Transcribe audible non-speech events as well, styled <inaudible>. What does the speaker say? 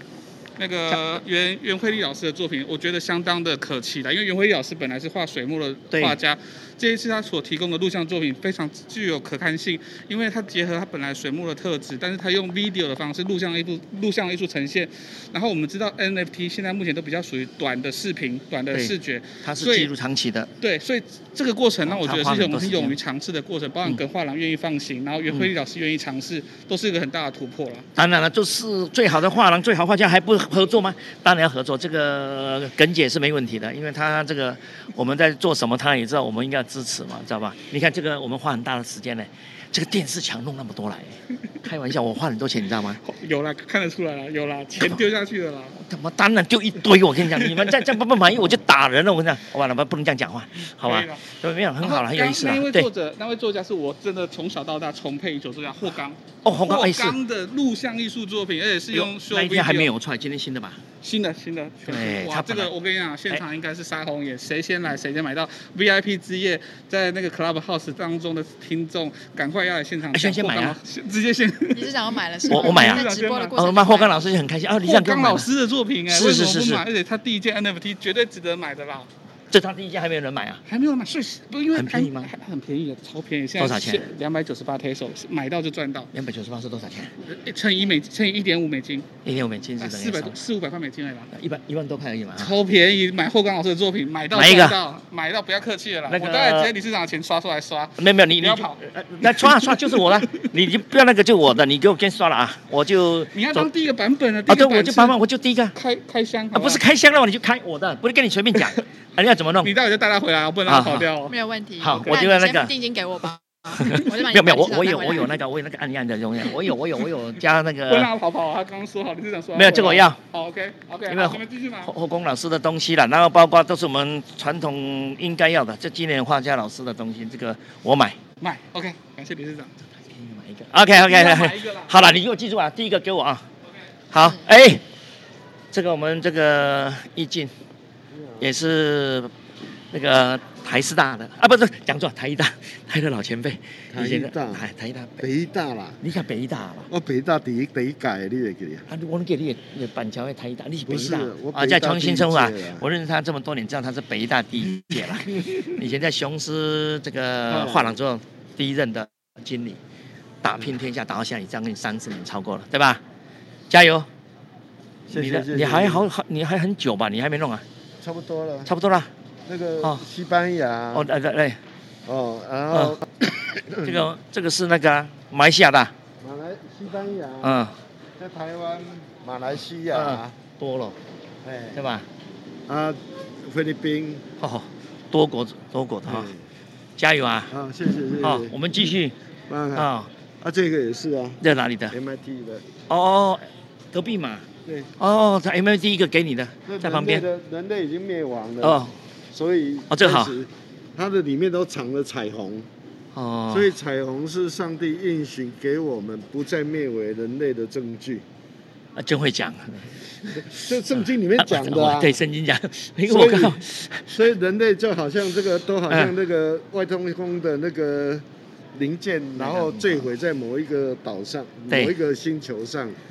那个袁袁慧丽老师的作品，我觉得相当的可期的，因为袁慧丽老师本来是画水墨的对画家，这一次他所提供的录像作品非常具有可看性，因为他结合他本来水墨的特质，但是他用 video 的方式录像艺术录像艺术呈现。然后我们知道 NFT 现在目前都比较属于短的视频、短的对视觉，它是所以记录长期的，对，所以这个过程让我觉得是一他花很种多时很间勇于尝试的过程，包含嗯耿画廊愿意放行，然后袁慧丽老师愿意尝试，都是一个很大的突破了。当然了，就是最好的画廊、最好画家还不合作吗？当然要合作，这个耿姐是没问题的，因为她这个我们在做什么，她也知道我们应该要支持嘛，知道吧？你看这个我们花很大的时间呢，这个电视墙弄那么多来，开玩笑，我花很多钱，你知道吗？有啦，看得出来了，<laughs> 有啦，钱丢下去了啦。他妈当然丢一堆，我跟你讲，你们再再不不满意，我就打人了，我跟你讲，好吧，老板不能这样讲话，好吧嗯可以了？对，没有很 <laughs> 好了，很有意思啊那，位对作，者，那位作家是我真的从小到大崇拜已久的作家霍刚，哦，红光霍爱是。刚的录像艺术作品，而且是用修那一天还 video 没有出来，今天新的吧？哎新的新的，对哇，他这本来个我跟你讲，现场应该是杀红眼，谁先来谁先买到 VIP 之夜，在那个 Club House 当中的听众，赶快要来现场哎抢，先先买啊或干嘛，直接先。你是想要买了是吗？我我买啊在直播的过程哦，中那买霍刚老师就很开心啊，李霍想给我刚买老了，师的作品哎、是为什是么是不买？而且他第一件 NFT 绝对值得买的啦，这他第一件还没有人买啊，还没有买，所以不因为很便宜吗还还很便宜的，超便宜，现多在少钱？两百九十八 Tesla，买到就赚到，两百九十八是多少钱？呃乘以一美乘以一点五美金，一天我们亲自啊，等四于百少四五百块美金来吧。一万一万多块而已嘛。啊超便宜，买霍刚老师的作品，买到买一个赚到，买到不要客气了啦。那个我大概直接理事长的钱刷出来刷，没有没有，你不你要就跑呃那刷刷就是 <laughs> 我了，你你不要那个就我的，你给我先刷了啊，我就你要走当第一个版本的，第啊，一对，个版我本就帮忙，我就第一个啊，开开箱，好不是好，开箱了，你就开我的，不是跟你 <laughs> 随便讲，啊，你要怎么弄啊你？待会就带他回来，不能让好他跑掉哦。没有问题。好那我觉得你那个先定金给我 <laughs> 吧， <laughs> 我就把没你有没有，我搬去拿我有回我有来那个我有那个按一按的东西，我有我有我有加那不能个让他跑跑，啊他刚刚说好，理事长说没有这个我要。啊哦好，OK OK，因因为为你们继续买后。后宫老师的东西了，然后包括都是我们传统应该要的，这今年画家老师的东西，这个我买。买 OK，感谢理事长。买一个。OK 要 OK 买一个啦好了，你给我记住啊，第一个给我啊。好，哎、这个我们这个易静也是那个台师大的啊，不是讲错，台医大，台的老前辈，台以前艺的大台台医大，北大啦，你讲北医大吧？我北大第一第一届，你会记得啊？啊，我能给你你板桥的台医大，你是北医大不是我啊，北在大重新生活啊第一届啊，我认识他这么多年，知道他是北医大第一届 <laughs> 了，以前在雄狮这啊个画廊做第一任的经理，打拼天下，打到现在将近三十年，超过了，对吧？加油！谢你谢的谢谢啊你还好好，你还很久吧？你还没弄啊？差不多了。差不多啦。那哦个西班牙哦，啊哦来来来，然后嗯这个这个是那个啊马来西亚的啊，马来西班牙，嗯，在台湾、马来西嗯亚，多了，哎对吧？啊，菲律宾哦，多国多国的哈，加油啊！哎啊，谢谢谢好，谢我。们继续啊啊，啊，这个也是啊在哪里的？ ，MIT 的，哦哦，隔壁嘛。对。哦，他 M 第一个给你的这，在旁边人。类的人类已经灭亡了，哦所以哦这个好开始它的里面都藏了彩虹，哦，所以彩虹是上帝应许给我们不再灭为人类的证据。啊，真会讲。这圣经里面讲的 <laughs> 哇啊，对圣经讲，因为所我以刚好所以人类就好像这个，都好嗯像那个外太空的那个零件，然后坠毁在某一个岛上、某对一个星球上，